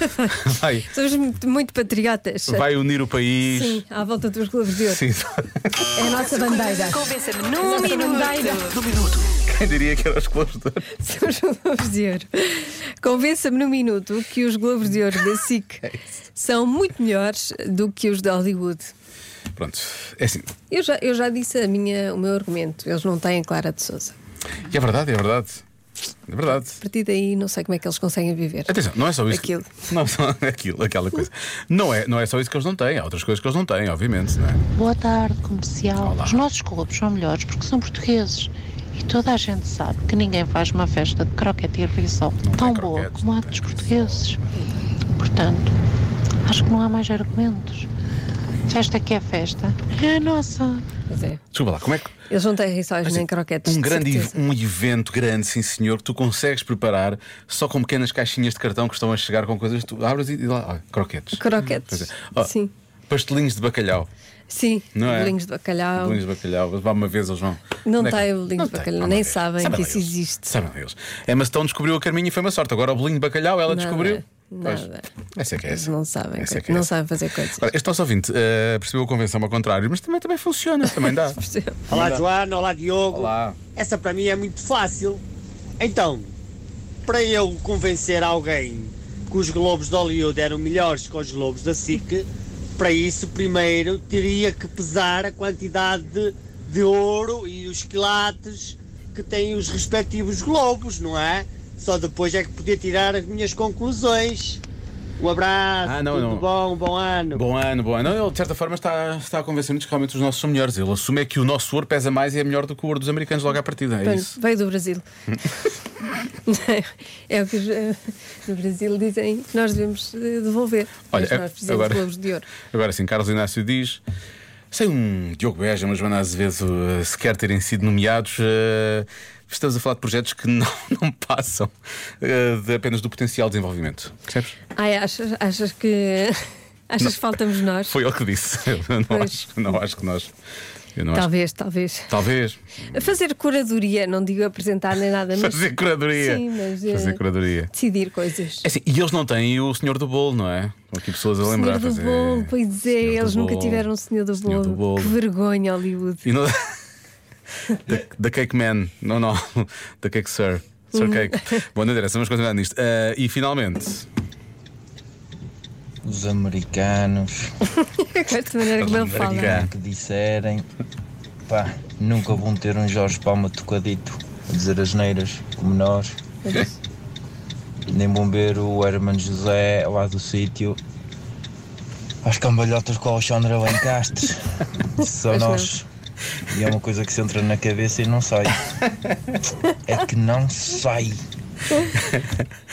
vai, Somos muito, muito patriotas. vai unir o país. Sim, à volta dos Globos de Ouro. Sim. É a nossa bandeira. Convença-me Nossa num bandeira. minuto. Quem diria que era os Globos de Ouro? São os Globos de Ouro. Convença-me no minuto que os Globos de Ouro da SIC É são muito melhores do que os de Hollywood. Pronto, é assim. Eu já, eu já disse a minha, o meu argumento. Eles não têm Clara de Souza. E é verdade, é verdade. É verdade. A partir daí, não sei como é que eles conseguem viver. Atenção, não é só isso. Aquilo. Não é só aquilo, aquela coisa. Não é, não é só isso que eles não têm, há outras coisas que eles não têm, obviamente, não é? Boa tarde, comercial. Olá. Os nossos clubes são melhores porque são portugueses. E toda a gente sabe que ninguém faz uma festa de croquete e risol Não tem tão boa croquetes, como não a tem dos portugueses. Portanto, acho que não há mais argumentos. Festa que é festa é a nossa. Mas é. Desculpa lá, como é que. Eles não têm rissóis nem croquetes. um de grande ev- certeza. um evento grande, sim senhor, que tu consegues preparar só com pequenas caixinhas de cartão que estão a chegar com coisas, tu abres e, e lá, ó, croquetes. Pois Croquetes. é. Ó, Sim. Pastelinhos de bacalhau. Sim, Não é? bolinhos de bacalhau. Bolinhos de bacalhau. Vá uma vez eles vão. Não Onde tá é que- tem bolinhos Não de tem, bacalhau, vá uma nem vez. sabem que lá isso eles. existe. Sabem lá eles. Emma Stone É, descobriu a Carminha e foi uma sorte. Agora o bolinho de bacalhau ela Nada, descobriu. nada. Pois, essa é que é Eles essa. não sabem. Essa é que é não essa. sabem fazer coisas. Ora, este nosso ouvinte eh, percebeu a convenção ao contrário, mas também, também funciona, também dá. Olá Joana, olá Diogo. Olá. Essa para mim é muito fácil. Então, para eu convencer alguém que os Globos de Hollywood eram melhores que os Globos da SIC, para isso primeiro teria que pesar a quantidade de, de ouro e os quilates que têm os respectivos globos, não é? Só depois é que podia tirar as minhas conclusões. Um abraço, Ah, não, tudo não. bom, bom ano. Bom ano, bom ano. Ele, de certa forma, está, está a convencer-nos que realmente os nossos são melhores. Ele assume é que o nosso ouro pesa mais e é melhor do que o ouro dos americanos logo à partida. É Pronto, isso. veio do Brasil. é o que os, eh, no Brasil dizem que nós devemos eh, devolver. Olha, é- Mas nós precisamos agora- de é globos de ouro. Agora sim, Carlos Inácio diz. Sem um Diogo Beja, uma Joana Azevedo eh, sequer terem sido nomeados, eh, estamos a falar de projetos que não, não passam eh, de apenas do potencial de desenvolvimento. Percebes? Ai, achas, achas que. Achas que faltamos nós? Foi ele que disse. Eu não, Pois. Tá acho, não acho que nós. Eu não acho. Talvez, talvez. Talvez. Fazer curadoria, não digo apresentar nem nada, mas Fazer curadoria. Sim, mas, eh, Fazer curadoria. decidir coisas. É assim, e eles não têm o senhor do bolo, não é? Estão aqui pessoas a lembrar. Senhor do fazer- bolo, pois é, Senhor do eles nunca Bolo. tiveram o senhor do Senhor bolo. do Bolo. Que vergonha, Hollywood. E não... da, da Cake Man, não, não, da Cake Sir. Uhum. Sir Cake. Bom, André, vamos continuar nisto. Ah, e finalmente, Os americanos Gosto de maneira como ele fala. Cá. que disserem pá, nunca vão ter um Jorge Palma tocadito a dizer as neiras como nós. Nem vão ver o Herman José lá do sítio. As cambalhotas com o Alexandre Lancastre. Só Pois não. nós. E é uma coisa que se entra na cabeça e não sai. É que não sai.